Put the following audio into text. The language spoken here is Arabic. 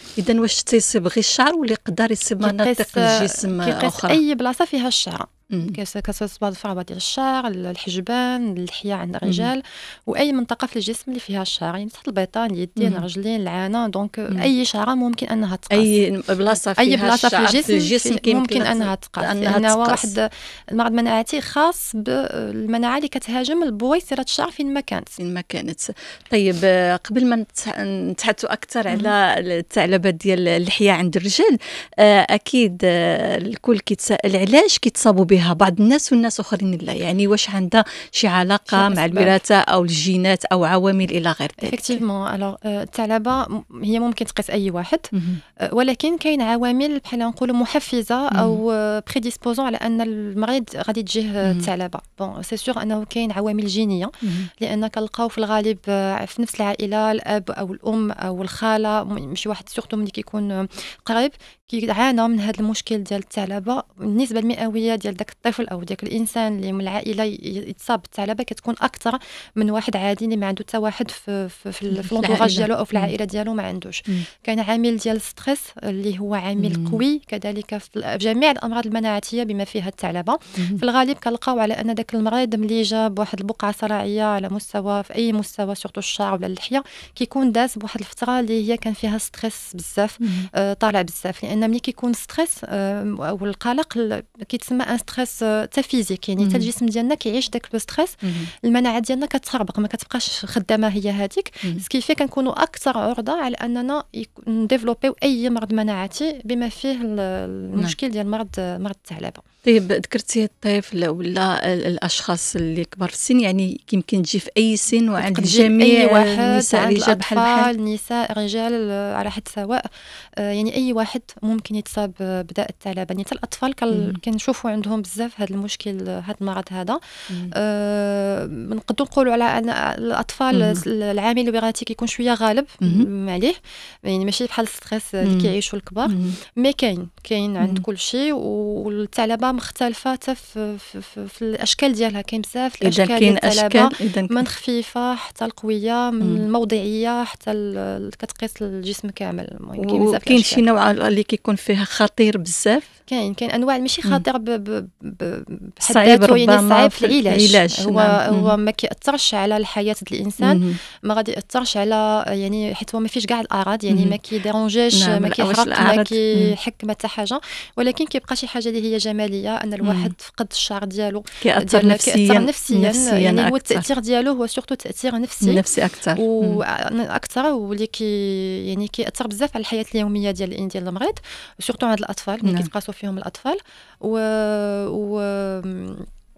اذا واش تيصيب غير الشعر ولا يقدر يصيب مناطق الجسم أخرى؟ أي بلاصة فيها الشعر. كتصبات الفربة ديال الشعر الحجبان اللحية عند الرجال وأي منطقة في الجسم اللي فيها الشعر يعني تحت البيطان اليدين الرجلين العانة دونك أي شعرة ممكن أنها تقاس. أي بلاصة فيها أي بلاصة في الجسم, في الجسم في ممكن أنها تقاس. لأنه واحد المرض مناعتي خاص بالمناعة اللي كتهاجم البويصيرة الشعر فين ما كانت. فين ما كانت. طيب قبل ما نتحدثوا أكثر على الثعلبة ديال اللحية عند الرجال آه، أكيد آه، الكل كيتسائل علاش كيتصابوا بها. بها. بعض الناس والناس آخرين لا. يعني واش عندها شي علاقة مع الوراثة أو الجينات أو عوامل إلى غير ذلك. إفكتيفمون. الوغ الثعلبه هي ممكن تقيس أي واحد. أه، ولكن كاين عوامل بحال نقولوا محفزة أو بريديسبوزون على أن المريض غادي تجيه الثعلبه بون سي سور أنه كاين عوامل جينية. لأن كنلقاو في الغالب أه، في نفس العائلة الأب أو الأم أو الخالة ماشي واحد سورتو ملي كيكون قريب كيعانى من هذا المشكل ديال الثعلبه النسبة المئويه ديال داك الطفل أو داك الإنسان اللي من العائلة يتصاب بالثعلبه كتكون أكثر من واحد عادي اللي ما عنده حتى واحد في في, في, في الانتوراج ديالو أو في العائلة ديالو ما عندوش. كاين عامل ديال الستريس اللي هو عامل مم. قوي كذلك في جميع الأمراض المناعتية بما فيها الثعلبه في الغالب كنلقاو على أن داك المريض ملي جاب واحد البقعة صراعية على مستوى في أي مستوى سورتو الشعر ولا اللحية كيكون داز بواحد الفترة اللي هي كان فيها ستريس بزاف آه طالع بزاف. لأن ملي كيكون ستريس آه أو القلق كيتسمى ان ستريس حتى فيزيك يعني حتى الجسم ديالنا كيعيش داك لو ستريس المناعه ديالنا كتخربق ما كتبقاش خدامه هي هذيك سكيفي كنكونوا أكثر عرضه على اننا نديفلوبيو اي مرض مناعتي بما فيه المشكل ديال مرض مرض الثعلبه طيب ذكرتي الطفل ولا الاشخاص اللي كبار في السن يعني يمكن تجي في اي سن وعند جميع أي واحد النساء رجال بحال بحال نساء رجال على حد سواء يعني اي واحد ممكن يتصاب بداء الثعلبه يعني حتى الاطفال كنشوفوا عندهم بزاف هذا المشكل هذا المرض هذا. نقدروا نقولوا على أن الأطفال العامل الوراثي كيكون شوية غالب عليه. يعني ماشي بحال الستريس اللي كيعيشوا الكبار مي كاين كاين عند كل شيء والثعلبه مختلفة حتى في, في, في, في الأشكال ديالها. كاين بزاف الأشكال ديال الثعلبه من خفيفة حتى القوية من الموضعية حتى كتقيس الجسم كامل. المهم كاين بزاف كاين شي نوع اللي كيكون فيها خطير بزاف؟ كاين كاين أنواع ماشي خطير ب ب ب صعيب يعني صعيب في العلاج هو نعم. هو ما كيأثرش على الحياة الإنسان ما غادي يأثرش على يعني حيت هو ما فيش كاع الأعراض يعني ما كيديرونجيش نعم. ما كيحرق ما كيحك ما حتى حاجة. ولكن كيبقى شي حاجة اللي هي جمالية أن الواحد فقد الشعر ديالو كيأثر نفسيا نفسيا, نفسيا يعني هو التأثير ديالو هو سورتو تأثير نفسي. نفسي أكثر. وأكثر واللي كي يعني كيأثر بزاف على الحياة اليومية ديال ديال المريض سورتو عند الأطفال اللي نعم. كيتقاسوا فيهم الأطفال. و, و